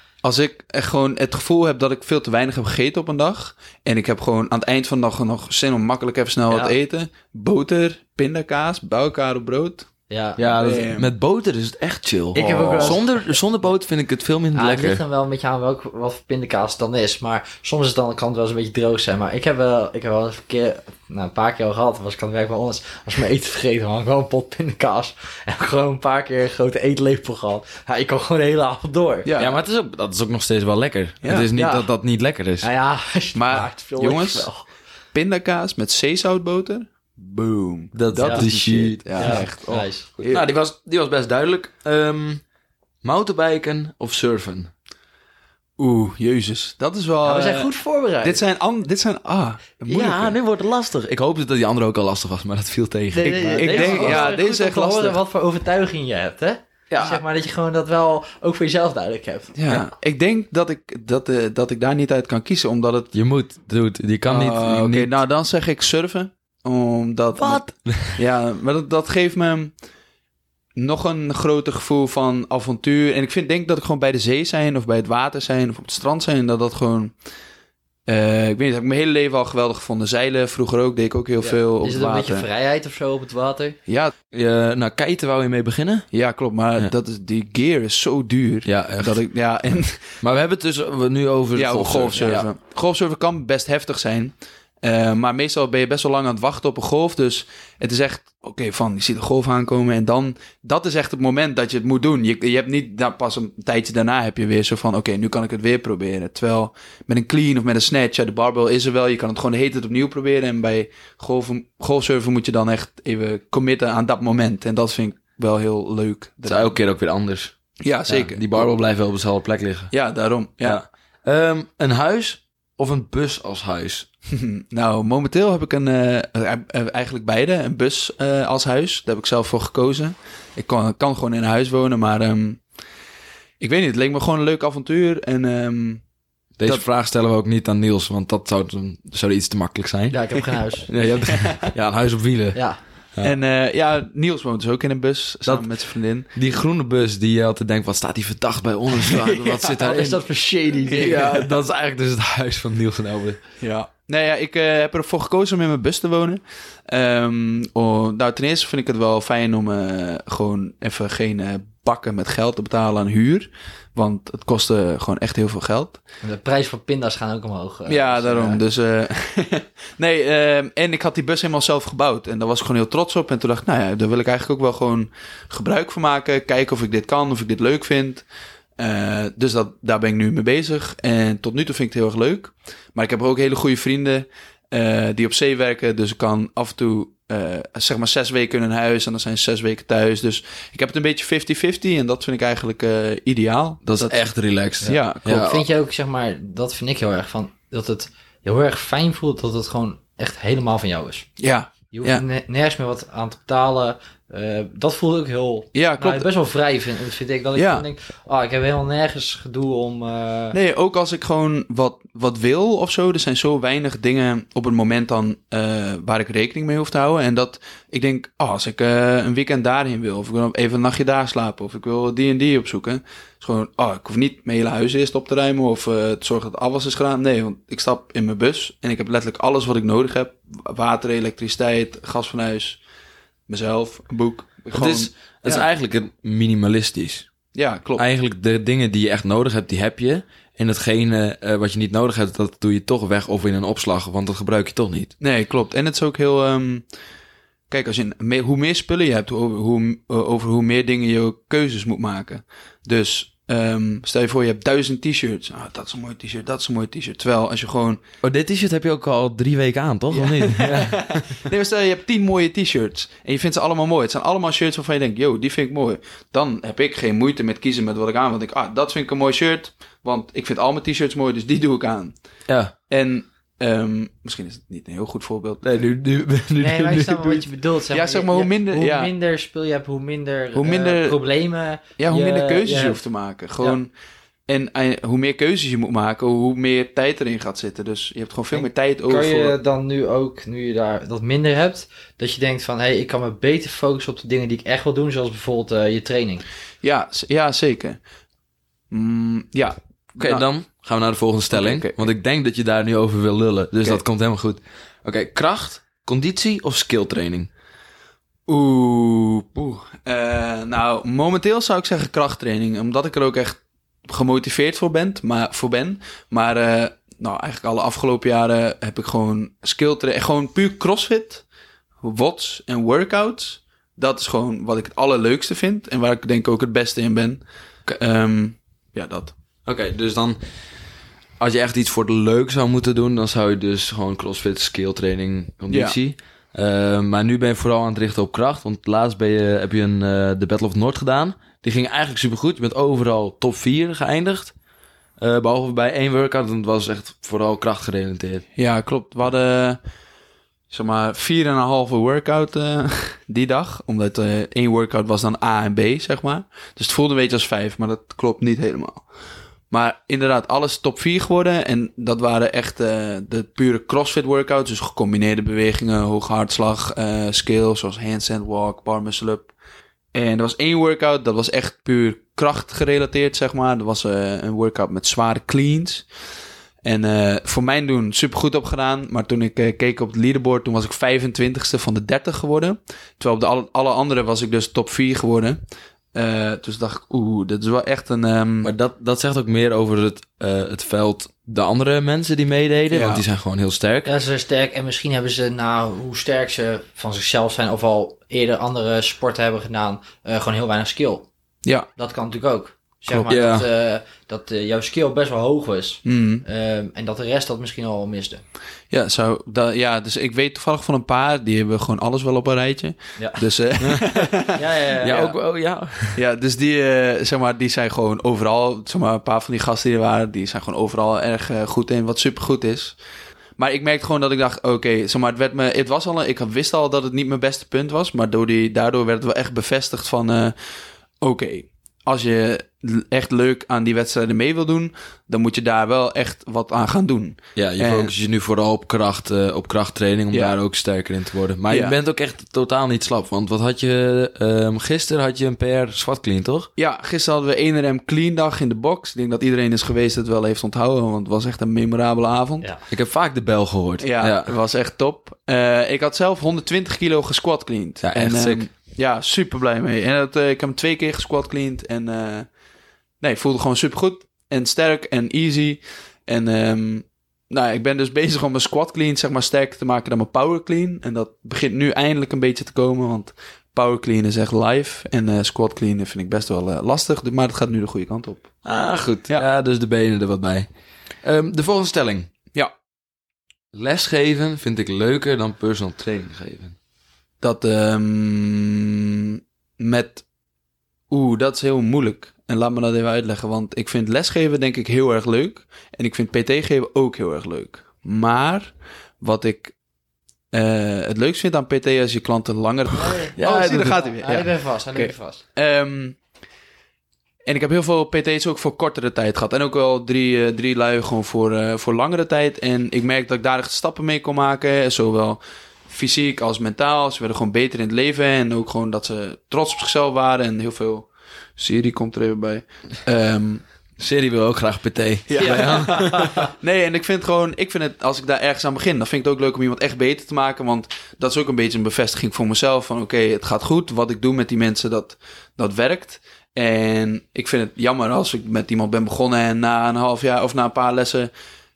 als ik echt gewoon het gevoel heb dat ik veel te weinig heb gegeten op een dag. En ik heb gewoon aan het eind van de dag nog zin om makkelijk even snel Ja. wat te eten. Boter, pindakaas, bij elkaar op brood. Ja, Ja, dat- met boter is het echt chill. Ik heb ook wel eens- zonder, zonder boter vind ik het veel minder Ja, het ligt lekker. dan wel een beetje aan welk, wat voor pindakaas het dan is. Maar soms is het dan, kan het wel eens een beetje droog zijn. Maar ik heb wel, ik heb wel eens een keer, nou, een paar keer al gehad, was ik aan het werk bij ons. Als ik mijn eten vergeten had, gewoon een pot pindakaas. En gewoon een paar keer een grote eetlepel gehad. Ja, ik kan gewoon de hele avond door. Ja, Ja, maar het is ook, dat is ook nog steeds wel lekker. Ja. het is niet Ja. dat dat niet lekker is. Nou ja, als je Maar, het maakt, veel jongens, lekker wel. pindakaas met zeezoutboter. Boom. Dat- ja, is shit. Ja, Ja, echt. Oh. nice. Goed. Nou, die was, die was best duidelijk. Ehm mountainbiken of surfen? Oeh, jezus. Dat is wel... Ja, we zijn eh, goed voorbereid. Dit zijn... An dit zijn ah, moeilijke. Ja, nu wordt het lastig. Ik hoopte dat die andere ook al lastig was, maar dat viel tegen. Ik- ik denk- was ja, deze is echt horen lastig. wat voor overtuiging je hebt, hè? Ja. Zeg maar dat je gewoon dat wel ook voor jezelf duidelijk hebt. Ja, ik denk dat ik, dat, eh, dat ik daar niet uit kan kiezen, omdat het... Je moet, dude, je kan niet... Ah, Oké, niet- nou dan zeg ik surfen. Omdat... Wat? Ja, maar dat, dat geeft me nog een groter gevoel van avontuur. En ik vind, denk dat ik gewoon bij de zee zijn of bij het water zijn of op het strand zijn, dat dat gewoon... eh, ik weet niet, heb ik mijn hele leven al geweldig gevonden. Zeilen, vroeger ook, deed ik ook heel veel op Is het een beetje vrijheid of zo op het water? Ja, nou, kiten wou je mee beginnen? ja, klopt. Maar Ja. dat is, die gear is zo duur. Ja, echt. Dat ik, ja, en Maar we hebben het dus we nu over ja, over golfsurfen. golfsurfen. Golfsurfen kan best heftig zijn. Eh, maar meestal ben je best wel lang aan het wachten op een golf. Dus het is echt, oké, van je ziet een golf aankomen. En dan, dat is echt het moment dat je het moet doen. Je, je hebt niet, nou, pas een tijdje daarna heb je weer zo van, oké, nu kan ik het weer proberen. Terwijl met een clean of met een snatch, ja, de barbell is er wel. Je kan het gewoon de hele tijd opnieuw proberen. En bij golfen, golfsurfen moet je dan echt even committen aan dat moment. En dat vind ik wel heel leuk. Het is elke keer ook weer anders. Ja, zeker. Ja, die barbel blijft wel op dezelfde plek liggen. Ja, daarom. Ja. Ehm, een huis of een bus als huis? Nou, momenteel heb ik een, eh, eh, eh, eigenlijk beide. Een bus eh, als huis. Daar heb ik zelf voor gekozen. Ik kan, kan gewoon in een huis wonen, maar ehm, ik weet niet. Het leek me gewoon een leuk avontuur. En ehm, Deze Dat- vraag stellen we ook niet aan Niels, want dat zou, zou iets te makkelijk zijn. Ja, ik heb geen huis. Ja, je hebt- ja, een huis op wielen. Ja, Ja. En eh, ja, Niels woont dus ook in een bus samen Dat- met zijn vriendin. Die groene bus die je altijd denkt, wat staat die verdacht bij ons? Wat zit wat daarin? is dat voor shady ding? Ja, dat is eigenlijk dus het huis van Niels en Elbe. Ja. Nee, ja, ik eh, heb ervoor gekozen om in mijn bus te wonen. Ehm, oh, nou, ten eerste vind ik het wel fijn om eh, gewoon even geen eh, bakken met geld te betalen aan huur. Want het kostte gewoon echt heel veel geld. De prijs van pinda's gaan ook omhoog. ja, dus, daarom. Dus, nee, ehm, en ik had die bus helemaal zelf gebouwd. En daar was ik gewoon heel trots op. En toen dacht ik, nou ja, daar wil ik eigenlijk ook wel gewoon gebruik van maken. Kijken of ik dit kan, of ik dit leuk vind. Eh, dus dat, daar ben ik nu mee bezig. En tot nu toe vind ik het heel erg leuk. Maar ik heb ook hele goede vrienden eh, die op zee werken. Dus ik kan af en toe, eh, zeg maar, zes weken in een huis. En dan zijn ze zes weken thuis. Dus ik heb het een beetje 50-50. En dat vind ik eigenlijk eh, ideaal. Dat is echt relaxed. Ja, klopt. Ja, Vind je ook, zeg maar, dat vind ik heel erg van, dat het heel erg fijn voelt dat het gewoon echt helemaal van jou is. Ja, Je hoeft Ja. nergens meer wat aan te betalen. Eh, dat voelt ook heel, ja klopt. best wel vrij vind, vind ik. Dat ik Ja. denk, ah, ik heb helemaal nergens gedoe om... eh, Nee, ook als ik gewoon wat, wat wil of zo. Er zijn zo weinig dingen op het moment dan eh, waar ik rekening mee hoef te houden. En dat ik denk, oh, als ik een weekend daarheen wil, of ik wil even een nachtje daar slapen, of ik wil die en die opzoeken. is gewoon, oh, ik hoef niet mijn hele huis eerst op te ruimen of te zorgen dat alles is gedaan. Nee, want ik stap in mijn bus en ik heb letterlijk alles wat ik nodig heb. Water, elektriciteit, gas van huis, mezelf, een boek. Het is, het is eigenlijk een minimalistisch. Ja, klopt. Eigenlijk de dingen die je echt nodig hebt, die heb je. En hetgene eh, wat je niet nodig hebt, dat doe je toch weg of in een opslag, want dat gebruik je toch niet. Nee, klopt. En het is ook heel. ehm, kijk, als je hoe meer spullen je hebt, over hoe, over hoe meer dingen je keuzes moet maken. Dus ehm, stel je voor, je hebt duizend t-shirts. Ah, dat is een mooi t-shirt, dat is een mooi t-shirt. Terwijl als je gewoon. Oh, dit t-shirt heb je ook al drie weken aan, toch? Of niet? Ja. Nee, maar stel je hebt tien mooie t-shirts en je vindt ze allemaal mooi. Het zijn allemaal shirts waarvan je denkt, yo, die vind ik mooi. Dan heb ik geen moeite met kiezen met wat ik aan. Want ik, ah, dat vind ik een mooi shirt. Want ik vind al mijn t-shirts mooi, dus die doe ik aan. ja. En ehm, misschien is het niet een heel goed voorbeeld. Nee, nu, nu, nu, Nee, maar ik snap wat je bedoelt. Zeg Ja, zeg maar, hoe minder- Hoe ja. minder spul je hebt, hoe minder, Hoe eh, problemen. Ja, hoe je- minder keuzes je, hoeft te maken. Gewoon. En hoe meer keuzes je moet maken, hoe meer tijd erin gaat zitten. Dus je hebt gewoon veel En meer tijd over. Kan je dan nu ook, nu je daar dat minder hebt, dat je denkt van, hé, hey, ik kan me beter focussen op de dingen die ik echt wil doen, zoals bijvoorbeeld eh, je training. Ja, ja, zeker. Mm, ja. Oké, Nou, dan gaan we naar de volgende stelling. Want ik denk dat je daar nu over wil lullen. Dus dat komt helemaal goed. Oké, kracht, conditie of skilltraining? Oeh, poeh. Eh, nou, momenteel zou ik zeggen krachttraining. Omdat ik er ook echt gemotiveerd voor ben. Maar, voor ben. maar eh, nou, eigenlijk alle afgelopen jaren heb ik gewoon skilltraining. Gewoon puur crossfit, watts en workouts. Dat is gewoon wat ik het allerleukste vind. En waar ik denk ook het beste in ben. Ehm, ja, dat. Oké, dus dan... Als je echt iets voor de leuk zou moeten doen... dan zou je dus gewoon crossfit, skilltraining, conditie... Eh, maar nu ben je vooral aan het richten op kracht. Want laatst ben je, heb je een, eh, de Battle of Noord gedaan. Die ging eigenlijk supergoed. Je bent overal top 4 geëindigd. Eh, behalve bij één workout. En het was echt vooral krachtgerelateerd. Ja, klopt. We hadden zeg maar 4,5 workout die dag. Omdat één workout was dan A en B, zeg maar. Dus het voelde een beetje als vijf, maar dat klopt niet helemaal. Maar inderdaad, alles top 4 geworden. En dat waren echt eh, de pure CrossFit workouts. Dus gecombineerde bewegingen, hoge hartslag, eh skills zoals handstand walk, bar muscle up. En er was één workout, dat was echt puur kracht gerelateerd, zeg maar. Dat was eh, een workout met zware cleans. En voor mijn doen super goed op gedaan. Maar toen ik keek op het leaderboard, toen was ik 25ste van de 30 geworden. Terwijl op de alle, alle andere was ik dus top 4 geworden. Eh, dus dacht ik, oeh, dit is wel echt een... ehm, Maar dat, dat zegt ook meer over het, eh, het veld. De andere mensen die meededen, Ja. want die zijn gewoon heel sterk. Ja, ze zijn sterk en misschien hebben ze, nou, hoe sterk ze van zichzelf zijn of al eerder andere sporten hebben gedaan, eh, gewoon heel weinig skill. ja. Dat kan natuurlijk ook. Zeg Klopt, maar ja. dat, eh, dat eh, jouw skill best wel hoog was. Mm. Ehm, en dat de rest dat misschien al miste. Ja, zo, da, ja, dus ik weet toevallig van een paar, die hebben gewoon alles wel op een rijtje. Ja. Dus, eh, Ja, ja, ja. Ja, ook wel, ja. ja, dus die, eh, zeg maar, die zijn gewoon overal, zeg maar, een paar van die gasten die er waren, die zijn gewoon overal erg goed in, wat super goed is. Maar ik merkte gewoon dat ik dacht, oké, zeg maar, het werd me, het was al, een- ik wist al dat het niet mijn beste punt was, maar door die, daardoor werd het wel echt bevestigd van, oké, als je echt leuk aan die wedstrijden mee wil doen, dan moet je daar wel echt wat aan gaan doen. Ja, je En- focust je nu vooral op, kracht, eh, op krachttraining om Ja. daar ook sterker in te worden. Maar Ja. je bent ook echt totaal niet slap. Want wat had je... ehm, gisteren had je een PR swat clean, toch? Ja, gisteren hadden we 1RM clean dag in de box. Ik denk dat iedereen is geweest het wel heeft onthouden, want het was echt een memorabele avond. Ja. Ik heb vaak de bel gehoord. Ja, het was echt top. Eh, ik had zelf 120 kilo gesquat cleaned. Ja, echt en, sick. ehm, ja, super blij mee. En dat, eh, ik heb hem twee keer gesquat cleaned. En eh, nee, voelde gewoon super goed. En sterk en easy. En ehm, nou, ik ben dus bezig om mijn squat clean zeg maar sterker te maken dan mijn power clean. En dat begint nu eindelijk een beetje te komen. Want power clean is echt live. En eh, squat clean vind ik best wel lastig. Maar het gaat nu de goede kant op. Ah, goed. Ja. Ja, dus de benen er wat bij. Ehm, de volgende stelling. Ja. Lesgeven vind ik leuker dan personal training geven. Dat ehm, met... Oeh, dat is heel moeilijk. En laat me dat even uitleggen. Want ik vind lesgeven denk ik heel erg leuk. En ik vind PT geven ook heel erg leuk. Maar wat ik eh, het leukst vind aan PT is je klanten langer... Ja, oh, zie, dat- daar gaat hij weer. Hij Ja. even vast, hij even vast. Ehm, en ik heb heel veel PT's ook voor kortere tijd gehad. En ook wel drie, eh, drie lui gewoon voor, eh, voor langere tijd. En ik merk dat ik daar echt stappen mee kon maken. Zowel fysiek als mentaal. Ze werden gewoon beter in het leven. En ook gewoon dat ze trots op zichzelf waren. En heel veel... Siri komt er even bij. Ehm, Serie wil ook graag PT. ja. nee, en ik vind gewoon, ik vind het, als ik daar ergens aan begin, dan vind ik het ook leuk om iemand echt beter te maken. Want dat is ook een beetje een bevestiging voor mezelf. Van oké, het gaat goed. Wat ik doe met die mensen, dat, dat werkt. En ik vind het jammer als ik met iemand ben begonnen en na een half jaar of na een paar lessen